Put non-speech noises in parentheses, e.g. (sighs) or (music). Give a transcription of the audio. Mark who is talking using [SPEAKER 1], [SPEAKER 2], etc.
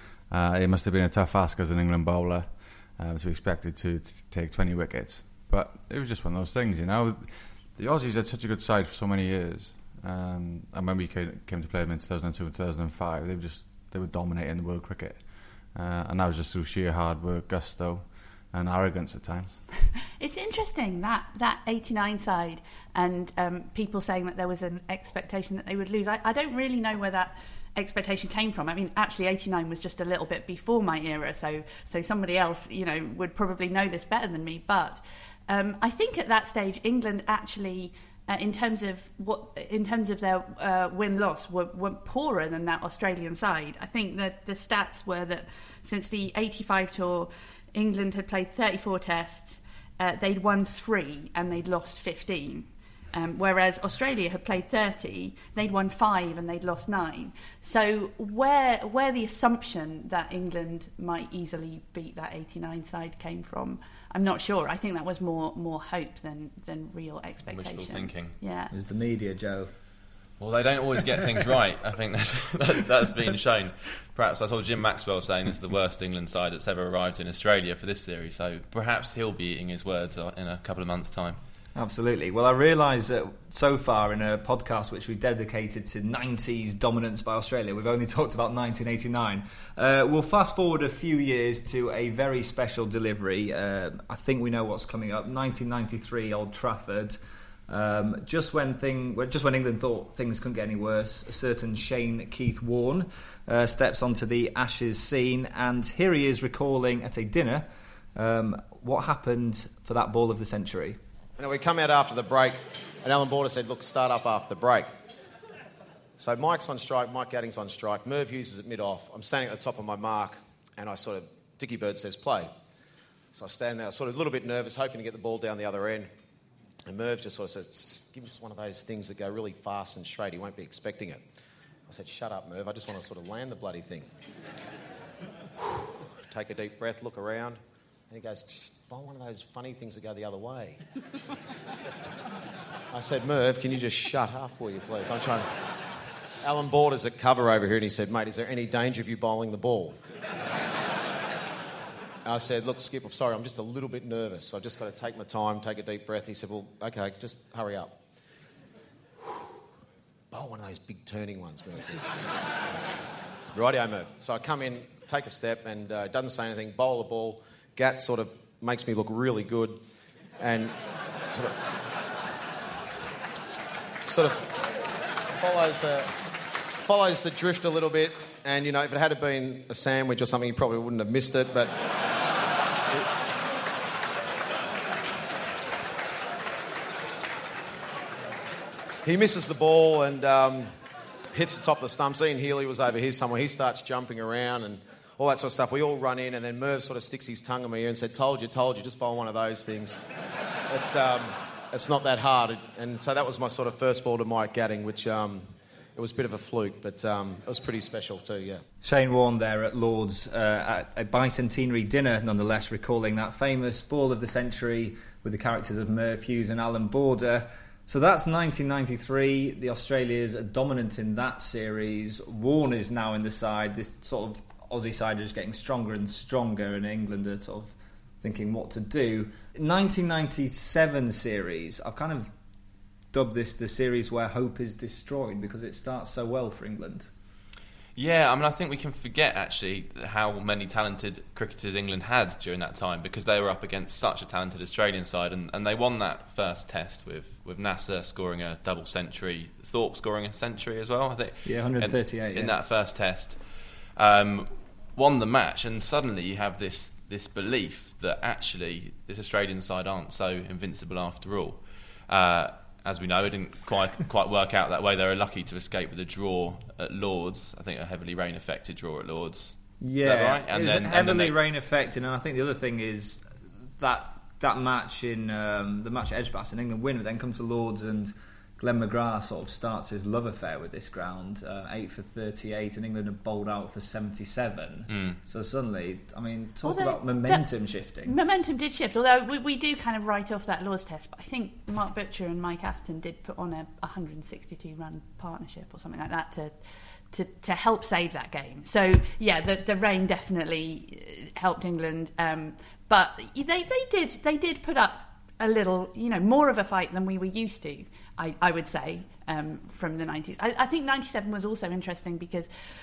[SPEAKER 1] Uh, it must have been a tough ask as an England bowler uh, to be expected to, to take 20 wickets. But it was just one of those things, you know. The Aussies had such a good side for so many years. Um, and when we came, came to play them in 2002 and 2005, they were just they were dominating the world cricket. Uh, and that was just through sheer hard work, gusto, and arrogance at times. (laughs)
[SPEAKER 2] It's interesting that that 89 side and um, people saying that there was an expectation that they would lose. I, I don't really know where that expectation came from. I mean, actually, 89 was just a little bit before my era, so so somebody else, you know, would probably know this better than me. But um, I think at that stage, England actually. Uh, in terms of what, in terms of their uh, win loss, were, were poorer than that Australian side. I think that the stats were that since the '85 tour, England had played 34 tests, uh, they'd won three and they'd lost 15. Um, whereas Australia had played 30, they'd won five and they'd lost nine. So where where the assumption that England might easily beat that 89 side came from, I'm not sure. I think that was more more hope than than real expectation.
[SPEAKER 3] Wishful thinking.
[SPEAKER 2] Yeah.
[SPEAKER 4] Is the media, Jo.
[SPEAKER 3] Well, they don't always get things right. I think that's, (laughs) that, that's been shown. Perhaps I saw Jim Maxwell saying it's the worst England side that's ever arrived in Australia for this series. So perhaps he'll be eating his words uh, in a couple of months' time.
[SPEAKER 4] Absolutely. Well, I realise that so far in a podcast which we've dedicated to 90s dominance by Australia, we've only (laughs) talked about 1989. Uh, we'll fast forward a few years to a very special delivery. Uh, I think we know what's coming up. 1993, Old Trafford. Um, just when thing, just when England thought things couldn't get any worse, a certain Shane Keith Warne uh, steps onto the Ashes scene, and here he is recalling at a dinner um, what happened for that ball of the century.
[SPEAKER 5] Know, we come out after the break, and Allan Border said, "Look, start up after the break." So Mike's on strike, Mike Gatting's on strike, Merv Hughes is at mid-off. I'm standing at the top of my mark, and I sort of, Dickie Bird says, "Play." So I stand there, sort of a little bit nervous, hoping to get the ball down the other end. And Merv just sort of said, give us one of those things that go really fast and straight. He won't be expecting it. I said, shut up, Merv. I just want to sort of land the bloody thing. (sighs) Take a deep breath, look around. And he goes, bowl one of those funny things that go the other way. (laughs) I said, Merv, can you just shut up, will you, please? I'm trying to... Allan Borders at cover over here, and he said, mate, is there any danger of you bowling the ball? I said, Look, Skip, I'm sorry, I'm just a little bit nervous. I've just got to take my time, take a deep breath. He said, Well, okay, just hurry up. (sighs) Bowl one of those big turning ones, Merv. (laughs) Rightio, Merv. So I come in, take a step, and uh, doesn't say anything, bowl a ball. Gat sort of makes me look really good, and sort of, sort of follows the, follows the drift a little bit. And, you know, if it had been a sandwich or something, you probably wouldn't have missed it, but. he misses the ball and um, hits the top of the stumps. Ian Healy was over here somewhere. He starts jumping around and all that sort of stuff. We all run in, and then Merv sort of sticks his tongue in my ear and said, "Told you, told you, just bowl one of those things." (laughs) it's um, it's not that hard. And so that was my sort of first ball to Mike Gatting, which um, it was a bit of a fluke, but um, it was pretty special too. Yeah.
[SPEAKER 4] Shane Warne there at Lord's uh, at a bicentenary dinner, nonetheless, recalling that famous ball of the century with the characters of Merv Hughes and Allan Border. So that's 1993. The Australians are dominant in that series. Warne is now in the side. This sort of Aussie side is getting stronger and stronger, and England are sort of thinking what to do. 1997 series. I've kind of dubbed this the series where hope is destroyed because it starts so well for England.
[SPEAKER 3] Yeah, I mean, I think we can forget actually how many talented cricketers England had during that time because they were up against such a talented Australian side, and, and they won that first test with, with Nasser scoring a double century, Thorpe scoring a century as well. I think.
[SPEAKER 4] Yeah, 138
[SPEAKER 3] in,
[SPEAKER 4] yeah.
[SPEAKER 3] in that first test. Um, won the match, and suddenly you have this this belief that actually this Australian side aren't so invincible after all. Uh, as we know, it didn't quite (laughs) quite work out that way. They were lucky to escape with a draw at Lords. I think a heavily rain affected draw at Lords.
[SPEAKER 4] Yeah,
[SPEAKER 3] right?
[SPEAKER 4] it was heavily rain affected, and I think the other thing is that that match in um, the match at Edgbaston, in England win, but then come to Lords and Glenn McGrath sort of starts his love affair with this ground, uh, eight for thirty-eight, and England had bowled out for seventy-seven.
[SPEAKER 3] Mm.
[SPEAKER 4] So suddenly, I mean, talk
[SPEAKER 2] Although
[SPEAKER 4] about momentum shifting.
[SPEAKER 2] Momentum did shift, although we, we do kind of write off that Lords test. But I think Mark Butcher and Mike Atherton did put on a 162 run partnership or something like that to to, to help save that game. So yeah, the the rain definitely uh, helped England, um, but they they did they did put up a little, you know, more of a fight than we were used to. I, I would say um, from the 90s. I, I think 97 was also interesting because